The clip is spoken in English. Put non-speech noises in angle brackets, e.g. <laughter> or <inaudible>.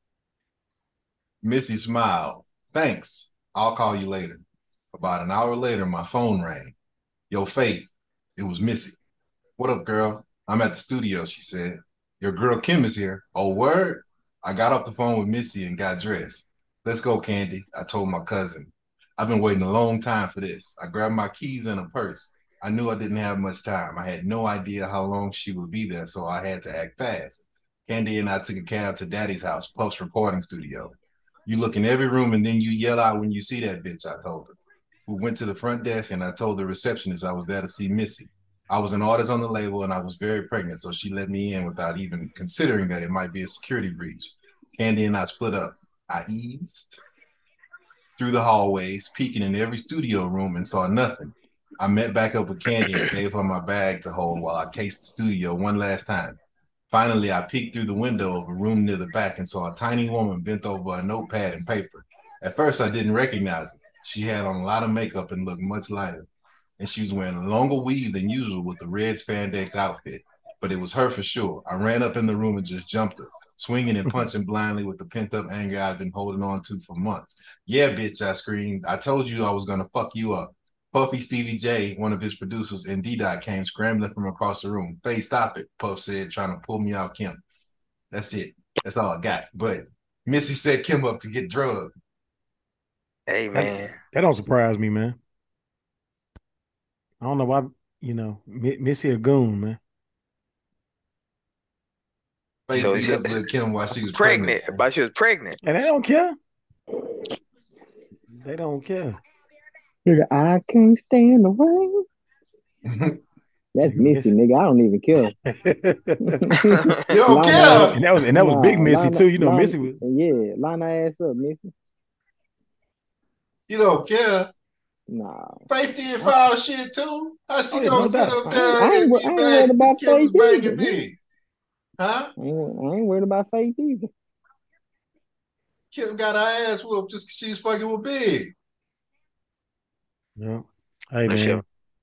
Missy smiled. Thanks. I'll call you later. About an hour later, my phone rang. Yo, Faith, it was Missy. What up, girl? I'm at the studio, she said. Your girl Kim is here. Oh, word? I got off the phone with Missy and got dressed. Let's go, Candy, I told my cousin. I've been waiting a long time for this. I grabbed my keys and a purse. I knew I didn't have much time. I had no idea how long she would be there, so I had to act fast. Candy and I took a cab to Daddy's house, Puff's recording studio. You look in every room and then you yell out when you see that bitch, I told her. We went to the front desk and I told the receptionist I was there to see Missy. I was an artist on the label and I was very pregnant, so she let me in without even considering that it might be a security breach. Candy and I split up. I eased through the hallways, peeking in every studio room and saw nothing. I met back up with Candy and gave her my bag to hold while I cased the studio one last time. Finally, I peeked through the window of a room near the back and saw a tiny woman bent over a notepad and paper. At first, I didn't recognize her. She had on a lot of makeup and looked much lighter. And she was wearing a longer weave than usual with the red spandex outfit. But it was her for sure. I ran up in the room and just jumped her, swinging and punching blindly with the pent up anger I've been holding on to for months. Yeah, bitch, I screamed. I told you I was going to fuck you up. Puffy Stevie J, one of his producers, and D Dot came scrambling from across the room. Faye, stop it, Puff said, trying to pull me off Kim. That's it. That's all I got. But Missy set Kim up to get drugged. Hey man. that don't surprise me, man. I don't know why. You know, Mi- Missy a goon, man. Faye So beat she- up little Kim while she was Pregnant. pregnant. But she was pregnant. And they don't care. They don't <laughs> care. Nigga, I can't stand the rain. That's Nigga, Missy, nigga. I don't even care. and you don't Lana- care. that was and <laughs> that was Nah, Big Missy Lana- too. You know, Lana- Missy was Yeah, line her ass up, Missy. You don't care. Nah. Faith did foul shit too. How she Oh, yeah, gonna no sit up doubt. I there? ain't- I ain't and wo- be I ain't mad worried that about this Kim was Faith banging either. big? Huh? I ain't, I ain't worried about Faith <laughs> either. Kim got her ass whooped just 'cause she was fucking with Big. Yeah. Hey Michelle. man,